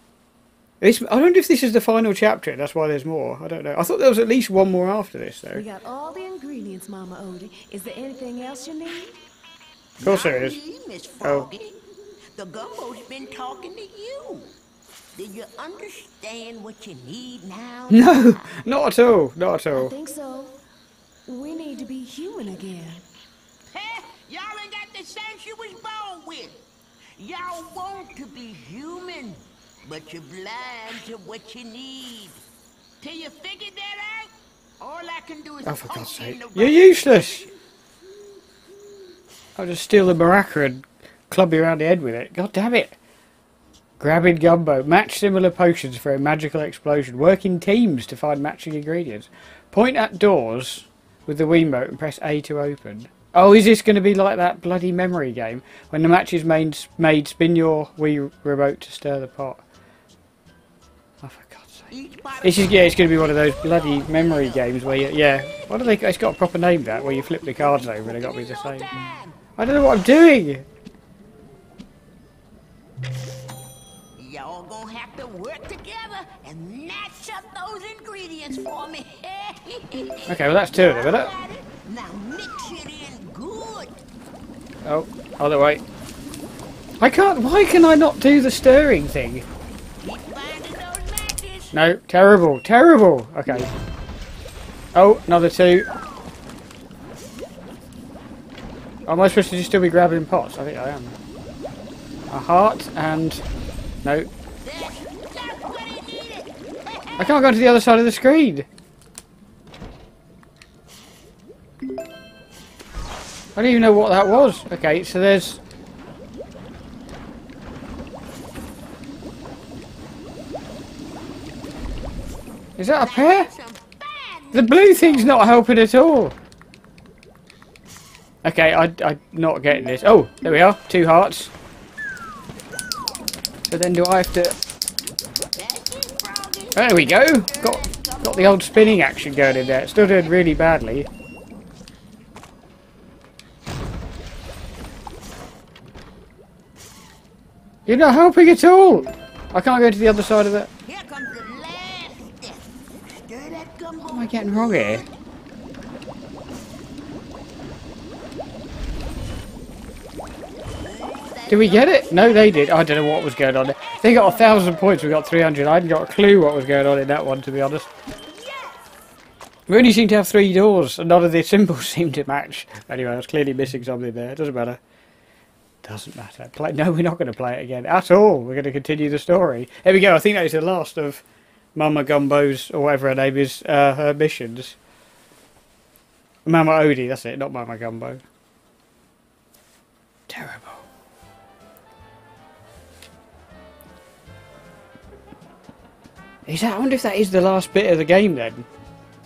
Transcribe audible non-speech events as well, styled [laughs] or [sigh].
This, I wonder if this is the final chapter that's why there's more. I don't know. I thought there was at least one more after this, though. We got all the ingredients, Mama Odie. Is there anything else you need? Of course there is. Me, Miss Oh. The gumbo's been talking to you. Do you understand what you need now? No, [laughs] not at all. Not at I all. think so. We need to be human again. [laughs] Heh, y'all ain't got the sense you was born with. Y'all want to be human, but you're blind to what you need. Till you figure that out, all I can do is Oh, for God's sake. the You're useless! I'll just steal the maraca and club you around the head with it. God damn it! Grabbing gumbo. Match similar potions for a magical explosion. Work in teams to find matching ingredients. Point at doors with the Wiimote and press A to open. Oh, is this going to be like that bloody memory game? When the match is made, made spin your Wii remote to stir the pot. Oh, for God's sake. This is yeah, it's going to be one of those bloody memory games where you yeah. What do they? It's got a proper name that where you flip the cards over and they got to be the same. I don't know what I'm doing. Y'all gonna have to work together and match up those ingredients for me. [laughs] Okay, well that's two of them, isn't it? Now mix it in good. Oh, other way. I can't. Why can I not do the stirring thing? Keep finding those matches. No, terrible, terrible. Okay. Oh, another two. Am I supposed to just still be grabbing pots? I think I am. A heart and no. That's just what he needed. I can't go to the other side of the screen. I don't even know what that was. Okay, so there's... Is that a fine The blue thing's not helping at all. Okay, I, I'm not getting this. Oh, there we are. Two hearts. So then do I have to... That's it, Froggy. There we go. Got got the old spinning action going in there. Still doing really badly. You're not helping at all. I can't go to the other side of it. Here comes the last that gumbo. What am I getting wrong here? Did we get it? No, they did. I don't know what was going on. They got a thousand points. We got 300. I hadn't got a clue what was going on in that one, to be honest. We only seem to have three doors, and none of the symbols [laughs] seem to match. Anyway, I was clearly missing something there. It doesn't matter. Doesn't matter. Play. No, we're not going to play it again at all. We're going to continue the story. Here we go. I think that is the last of Mama Gumbo's or whatever her name is. Uh, her missions. Mama Odie. That's it. Not Mama Gumbo. Terrible. Is that? I wonder if that is the last bit of the game then.